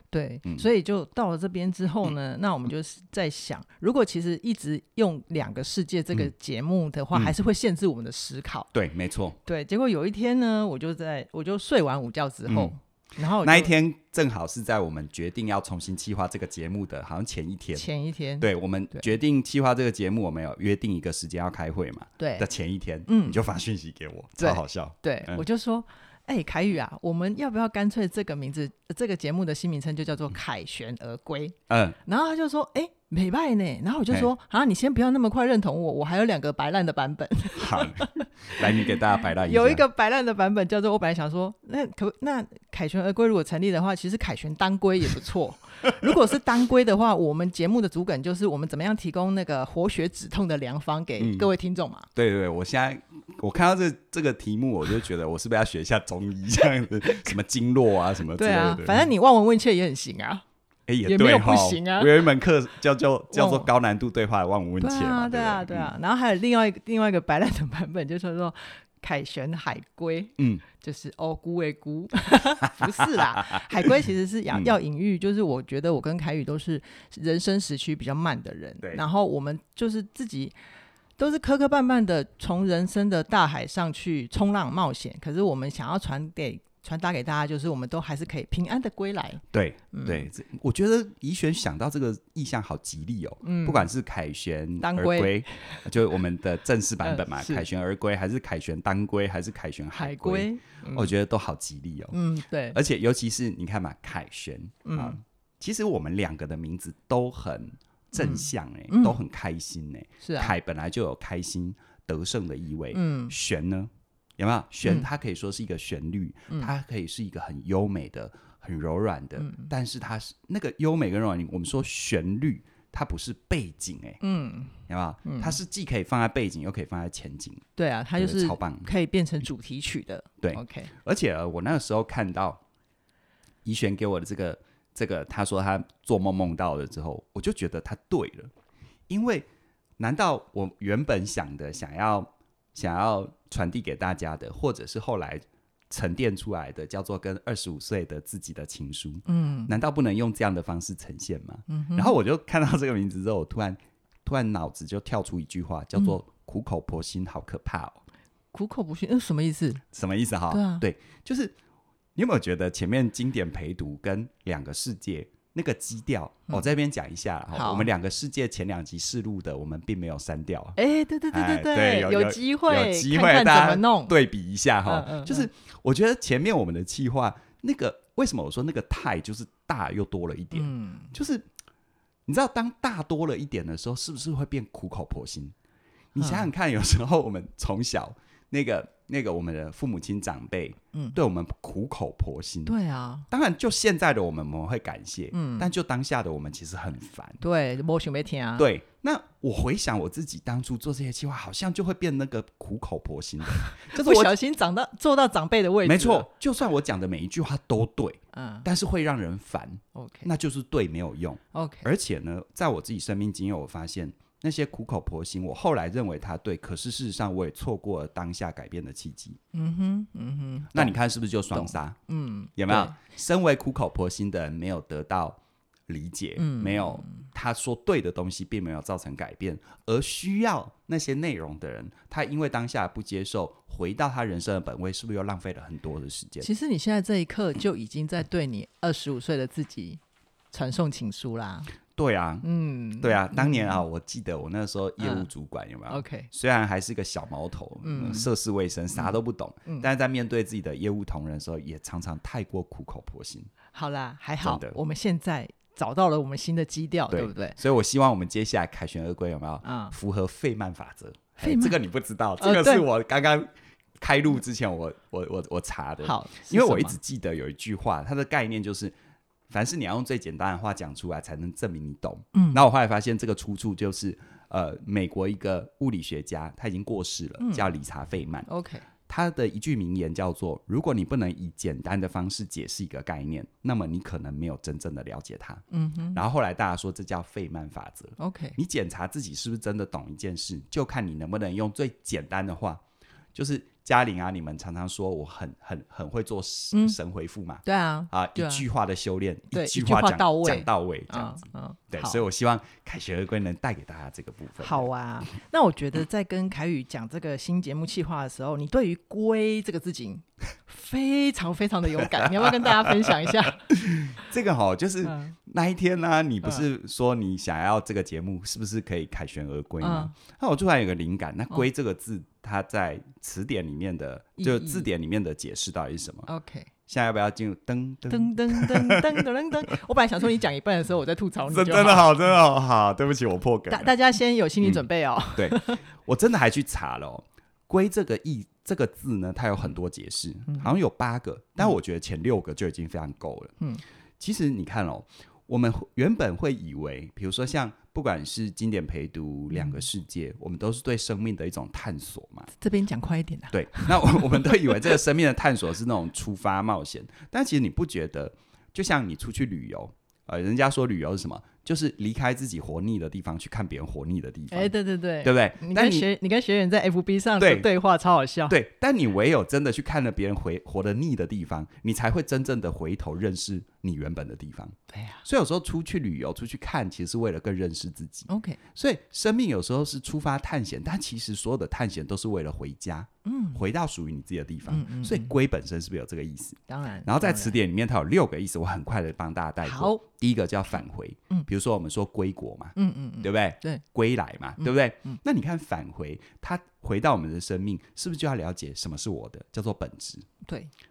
对，嗯所以就到了这边之后呢，那我们就是在想，如果其实一直用两个世界这个节目的话，嗯还是会限制我们的思考。对，没错。对，结果有一天呢，我就在我就睡完午觉之后，然后哦我就嗯那一天正好是在我们决定要重新计划这个节目的，好像前一天。前一天，对，我们对决定计划这个节目，我们有约定一个时间要开会嘛？对的前一天，嗯你就发讯息给我，对超好笑。对嗯我就说，哎、凯宇啊，我们要不要干脆这个名字，呃这个节目的新名称就叫做《凯旋而归》？嗯，然后他就说，哎、美拜呢，然后我就说啊，你先不要那么快认同我，我还有两个白烂的版本。 好，来，你给大家摆烂一下。有一个白烂的版本叫做，我本来想说，那可那凯旋而归如果成立的话，其实凯旋当归也不 错。如果是当归的话，我们节目的主梗就是我们怎么样提供那个活血止痛的良方给嗯各位听众嘛。对对，我现在我看到这这个题目，我就觉得我是不是要学一下中医这样子，什么经络啊，什么之对类啊的。，反正你望闻问切也很行啊。哎也也没对有不哈，行啊我有一门课叫 做叫做忘高难度对话望闻问对切嘛，啊，对啊，不嗯对啊。然后还有另外一个另外一个白烂的版本，就是说凯旋海龟，嗯，就是哦姑为姑， 不是啦，海龟其实是要、嗯要隐喻，就是我觉得我跟凯宇都是人生时区比较慢的人对，然后我们就是自己。都是磕磕绊绊的从人生的大海上去冲浪冒险，可是我们想要传给传达给大家，就是我们都还是可以平安的归来。对嗯、对，这我觉得怡璇想到这个意象好吉利哦。嗯，不管是凯旋当而归归，就是我们的正式版本嘛，嗯是凯旋而归，还是凯旋当归，还是凯旋海归，龟，嗯我觉得都好吉利哦。嗯，对，而且尤其是你看嘛，凯旋啊嗯，，其实我们两个的名字都很正向哎、嗯都很开心哎、是啊，凯本来就有开心得胜的意味，嗯，旋呢有没有？旋嗯它可以说是一个旋律，它可以是一个很优美的、很柔软的，嗯但是它是那个优美跟柔软，我们说旋律。它不是背景哎、嗯，有没有？它是既可以放在背景，又可以放在前景，对啊，它我就觉得是超棒。可以变成主题曲的。对，OK，而且、呃、我那个时候看到怡璇给我的这个这个，他说他做梦梦到了之后，我就觉得他对了，因为难道我原本想的想要想要传递给大家的，或者是后来沉淀出来的叫做跟二十五岁的自己的情书，嗯难道不能用这样的方式呈现吗？嗯哼，然后我就看到这个名字之后，我突然突然脑子就跳出一句话，叫做嗯“苦口婆心，好可怕哦”苦口不逊，嗯，什么意思？什么意思哈？对啊就是你有没有觉得前面经典陪读跟两个世界那个基调？我、这边讲一下啦，哈嗯好我们两个世界前两集试录的，我们并没有删掉啊。哎，对对哎对对，对有有机会，有机会看看大怎家么弄。对比一下哈，嗯嗯嗯就是我觉得前面我们的企划那个为什么我说那个太就是大又多了一点，嗯，就是你知道当大多了一点的时候，是不是会变苦口婆嗯心？你想想看，有时候我们从小那个那个我们的父母亲长辈，嗯对我们苦口婆心，对啊，当然，就现在的我们，我们会感谢，嗯但就当下的我们，其实很烦。对，摸熊没听啊。，对，那我回想我自己当初做这些计划，好像就会变那个苦口 婆心的，就是不我小心长到坐到长辈的位置，啊没，错，就算我讲的每一句话都对，嗯但是会让人烦， ，OK 那就是对没有用。 OK，而且呢，在我自己生命经验，我发现那些苦口婆心，我后来认为他对，可是事实上我也错过了当下改变的契机。嗯哼嗯哼，那你看是不是就双杀？嗯有没有？身为苦口婆心的人，没有得到理解，嗯没有他说对的东西，并没有造成改变，而需要那些内容的人，他因为当下不接受，回到他人生的本位，是不是又浪费了很多的时间？其实你现在这一刻就已经在对你二十五岁的自己传送情书啦。对啊，嗯，对啊，当年啊，我记得我那时候业务嗯主管有没有？ ，OK，虽然还是个小毛头，嗯嗯，涉世未深，啥都不懂，嗯但是在面对自己的业务同仁的时候，也常常太过苦口婆心。好啦，还好真，的我们现在找到了我们新的基调，对对不对？所以我希望我们接下来凯旋而归有没有啊，符合费曼法则？费哎曼这个你不知道，呃这个对是我刚刚开录之前我我我我查的。，好，是因为什我一么直记得有一句话，它的概念就是，凡是你要用最简单的话讲出来，才能证明你懂。嗯那我后来发现这个出处就是，呃，美国一个物理学家，他已经过世了，嗯叫理查费曼。 OK，他的一句名言叫做：“如果你不能以简单的方式解释一个概念，那么你可能没有真正的了解它。”嗯哼然后后来大家说这叫费曼法则。 ，OK，你检查自己是不是真的懂一件事，就看你能不能用最简单的话，就是嘉玲啊，你们常常说我很很很会做神嗯神回复嘛，对啊，啊，对啊一句话的修炼，对句一句话讲到位讲到位这样啊子。，嗯，对，好所以我希望凯学而归能带给大家这个部分。好啊，那我觉得在跟凯宇讲这个新节目企划的时候，你对于“龟”这个字形非常非常的有 感，你要不要跟大家分享一下？这个哈，就是嗯那一天呢、你不是说你想要这个节目是不是可以凯旋而归吗？嗯那我突然有个灵感，那“归”这个字，它在词典里面的，意义就字典里面的解释到底是什么？ ，OK，现在要不要进入噔噔噔噔噔噔噔噔噔，我本来想说你讲一半的时候我在吐哦槽你真就真的好，好，真的好好，对不起，我破梗大了。大家先有心理准备哦。对，我真的还去查了、哦，“龟”这个意这个字呢，它有很多解释，嗯好像有八个，但我觉得前六个就已经非常够了。嗯，其实你看哦，我们原本会以为，比如说像不管是经典陪读、两个世嗯界，我们都是对生命的一种探索嘛。这边讲快一点啊，对，那我 我们都以为这个生命的探索是那种出发冒险，但其实你不觉得，就像你出去旅游，呃，人家说旅游是什么？就是离开自己活腻的地方，去看别人活腻的地方，哎，对对对，对不对？你但跟你学你跟学员在 FB 上的对对话超好笑，对，但你唯有真的去看了别人回活得腻的地方，你才会真正的回头认识你原本的地方。对呀所以有时候出去旅游、出去看，其实是为了更认识自己。 ，OK，所以生命有时候是出发探险，但其实所有的探险都是为了回家，嗯，回到属于你自己的地方。嗯嗯所以嗯“龟”本身是不是有这个意思？当然，然后在当词典里面，它有六个意思，我很快的帮大家带然过。好，第一个叫返回，嗯比如说我们说归国嘛，嗯嗯嗯，对不对？对，归来嘛，嗯对不对？嗯那你看返回，它回到我们的生命，是不是就要了解什么是我的，叫做本质？对，